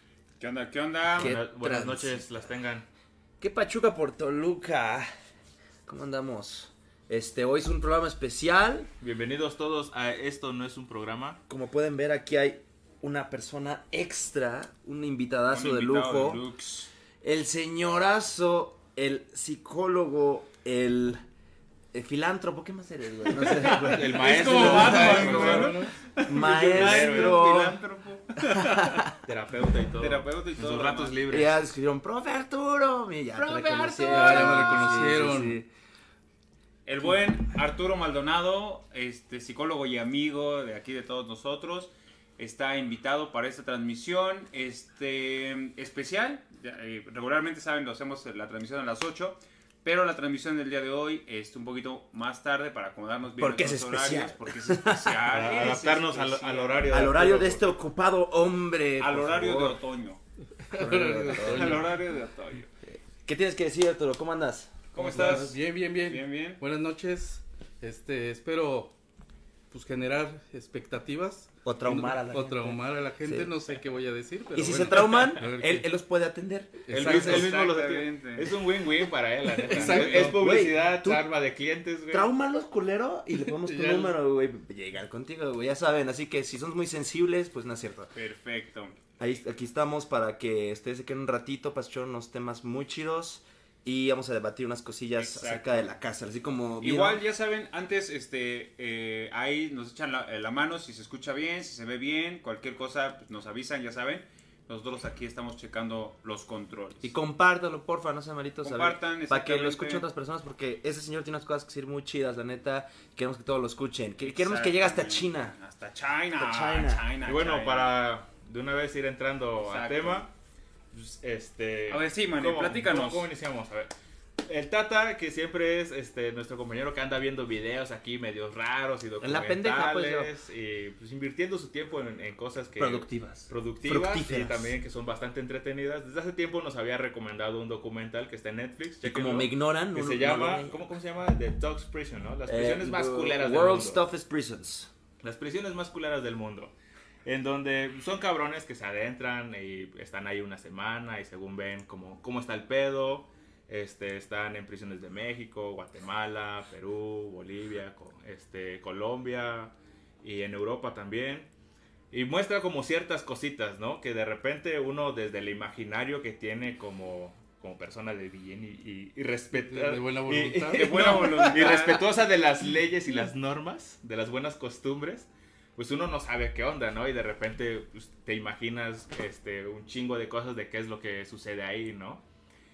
¿Qué onda? ¿Qué onda? ¿Qué Buenas, noches, las tengan. ¿Qué Pachuca por Toluca? ¿Cómo andamos? Este, hoy es un programa especial. Bienvenidos todos a Esto No es un programa. Como pueden ver, aquí hay una persona extra, un invitadazo Un de lujo. El señorazo, el psicólogo, el, el filántropo. ¿Qué más eres, güey? No sé, güey. El Es maestro. como Batman, maestro, güey. Maestro. Filántropo, Terapeuta y todo. Terapeuta y En sus ratos libres. Ya escribieron, profe Arturo. Y ya te Profe reconocieron. Arturo. Ya me reconocieron. Sí, sí, sí. El buen Arturo Maldonado, este psicólogo y amigo de aquí de todos nosotros, está invitado para esta transmisión este especial. Eh, regularmente saben, lo hacemos la transmisión a las 8, pero la transmisión del día de hoy es un poquito más tarde para acomodarnos bien Porque es especial. horarios, porque es especial. Para es adaptarnos al, especial. al horario. Al horario de Arturo, este ocupado hombre. al horario de otoño. Al horario de otoño. ¿Qué tienes que decir, Arturo? ¿Cómo andas? ¿Cómo estás? Bien, bien, bien. Bien, bien. Buenas noches. Este, espero pues generar expectativas. O traumar a la o gente. traumar a la gente, Sí. no sé qué voy a decir, pero Y si bueno. se trauman, él, los puede atender. Él, mismo- él mismo lo Exactamente. Es un win-win para él, la neta. Exacto. Es publicidad, arma de clientes, güey. Tráumalos, culero, y le ponemos tu número, güey. Llegar contigo, güey. Ya saben, así que si son muy sensibles, pues no es cierto. Perfecto. Ahí, aquí estamos para que ustedes se queden un ratito para escuchar unos temas muy chidos. Y vamos a debatir unas cosillas Exacto. acerca de la cárcel. Así como. vieron- Igual ya saben, antes este eh, ahí nos echan la, la mano si se escucha bien, si se ve bien, cualquier cosa pues, nos avisan, ya saben. Nosotros aquí estamos checando los controles. Y compártanlo, porfa, no sean malitos. Compartan, Para que lo escuchen otras personas, porque ese señor tiene unas cosas que decir muy chidas, la neta. Queremos que todos lo escuchen. Que- Queremos que llegue hasta China. Hasta China. Hasta China. China, Y bueno, China. para de una vez ir entrando al Exacto. tema, pues, este... A ver, sí, Mane, ¿cómo- platícanos. ¿cómo, cómo iniciamos? A ver. El Tata, que siempre es este nuestro compañero que anda viendo videos aquí medios raros y En la pendeja, pues, yo. documentales y pues invirtiendo su tiempo en, en cosas que Productivas. productivas y también que son bastante entretenidas. Desde hace tiempo nos había recomendado un documental que está en Netflix. Y como me ignoran, que no- se no llama, lo- ¿cómo, ¿cómo se llama? The Dogs Prison, ¿no? Las Eh, prisiones más the culeras del World's mundo. Toughest Prisons. Las prisiones más culeras del mundo. En donde son cabrones que se adentran y están ahí una semana y según ven cómo, cómo está el pedo. Este, están en prisiones de México, Guatemala, Perú, Bolivia, este, Colombia y en Europa también. Y muestra como ciertas cositas, ¿no? Que de repente uno desde el imaginario que tiene como, como persona de bien y, y, y respeta- De buena y- voluntad. y- De buena no, voluntad. y respetuosa de las leyes y las normas, de las buenas costumbres, pues uno no sabe qué onda, ¿no? Y de repente pues, te imaginas este, un chingo de cosas de qué es lo que sucede ahí, ¿no?